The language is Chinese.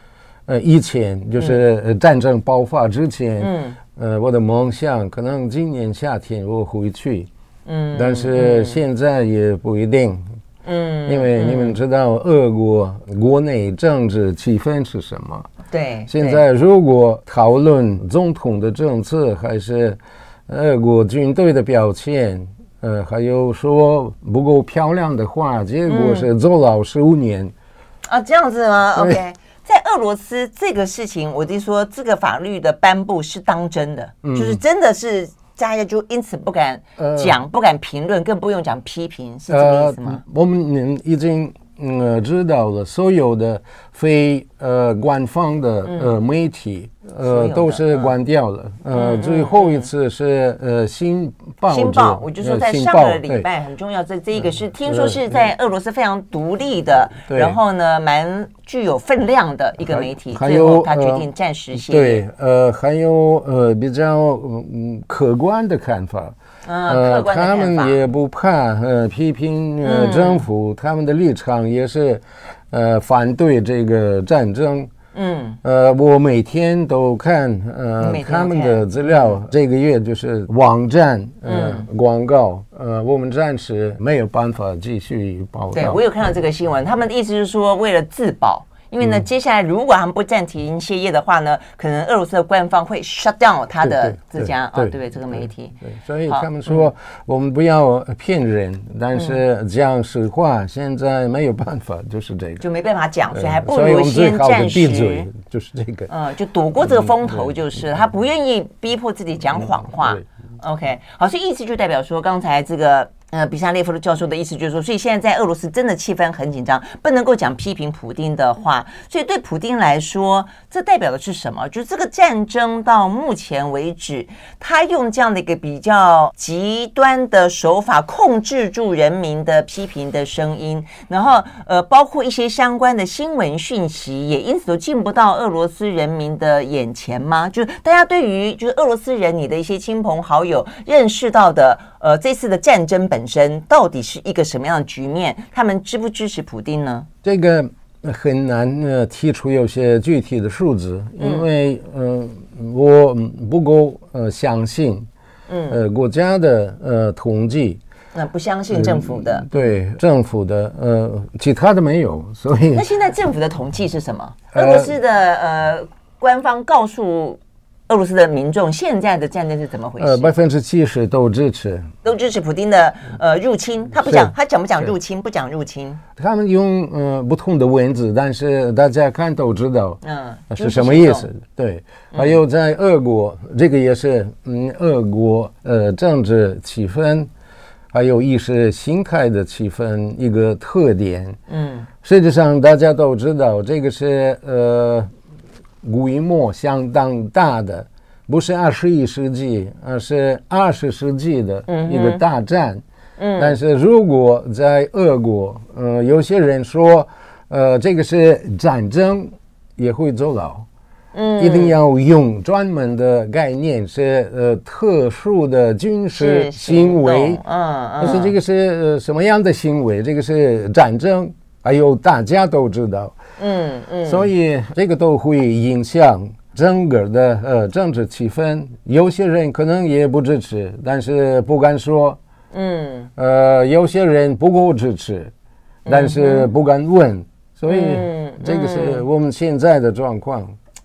呃，以前就是战争爆发之前，嗯，呃，我的梦想可能今年夏天我回去。嗯。但是现在也不一定。嗯。因为你们知道俄国国内政治气氛是什么？对，现在如果讨论总统的政策，还是俄国军队的表现，呃，还有说不够漂亮的话，结果是坐牢十五年。啊，这样子吗？OK，在俄罗斯这个事情，我就说这个法律的颁布是当真的，嗯、就是真的是大家就因此不敢讲、呃、不敢评论，更不用讲批评，是这个意思吗？呃、我们已经。嗯，知道了，所有的非呃官方的呃媒体呃都是关掉了。呃，最后一次是呃新报。新报，我就说在上个礼拜很重要，这这一个是听说是在俄罗斯非常独立的，然后呢蛮具有分量的一个媒体。还有他决定暂时歇业。对，呃，还有呃比较嗯客观的看法。呃，他们也不怕呃批评呃政府，嗯、他们的立场也是呃反对这个战争。嗯，呃，我每天都看呃看他们的资料，嗯、这个月就是网站呃、嗯、广告，呃，我们暂时没有办法继续报道。对，我有看到这个新闻，他们的意思是说为了自保。因为呢，接下来如果他们不暂停歇业的话呢，可能俄罗斯的官方会 shut down 他的这家啊，对不对？这个媒体。对，所以他们说我们不要骗人，但是讲实话，现在没有办法，就是这个，就没办法讲，所以还不如先暂时，就是这个，嗯，就躲过这个风头，就是他不愿意逼迫自己讲谎话。OK，好，所以意思就代表说，刚才这个。呃，比萨列夫的教授的意思就是说，所以现在在俄罗斯真的气氛很紧张，不能够讲批评普丁的话。所以对普丁来说，这代表的是什么？就是这个战争到目前为止，他用这样的一个比较极端的手法控制住人民的批评的声音，然后呃，包括一些相关的新闻讯息，也因此都进不到俄罗斯人民的眼前吗？就是大家对于就是俄罗斯人，你的一些亲朋好友认识到的。呃，这次的战争本身到底是一个什么样的局面？他们支不支持普丁呢？这个很难呃提出有些具体的数字，因为嗯、呃，我不够呃相信嗯呃国家的呃统计，那不相信政府的、嗯、对政府的呃其他的没有，所以那现在政府的统计是什么？俄罗斯的呃官方告诉。俄罗斯的民众现在的战争是怎么回事？呃，百分之七十都支持，都支持普京的呃入侵。他不讲，他讲不讲入侵？不讲入侵。他们用呃不同的文字，但是大家看都知道，嗯，是什么意思？对。还有在俄国，这个也是嗯，俄国呃政治气氛，还有意识形态的气氛一个特点。嗯，实际上大家都知道，这个是呃。规模相当大的，不是二十一世纪，而是二十世纪的一个大战。嗯，但是如果在俄国，呃，有些人说，呃，这个是战争，也会坐牢。嗯，一定要用专门的概念，是呃特殊的军事行为。嗯嗯，但是这个是呃什么样的行为？这个是战争，还有大家都知道。嗯嗯，所以这个都会影响整个的呃政治气氛。有些人可能也不支持，但是不敢说。嗯，呃，有些人不够支持，但是不敢问。所以这个是我们现在的状况。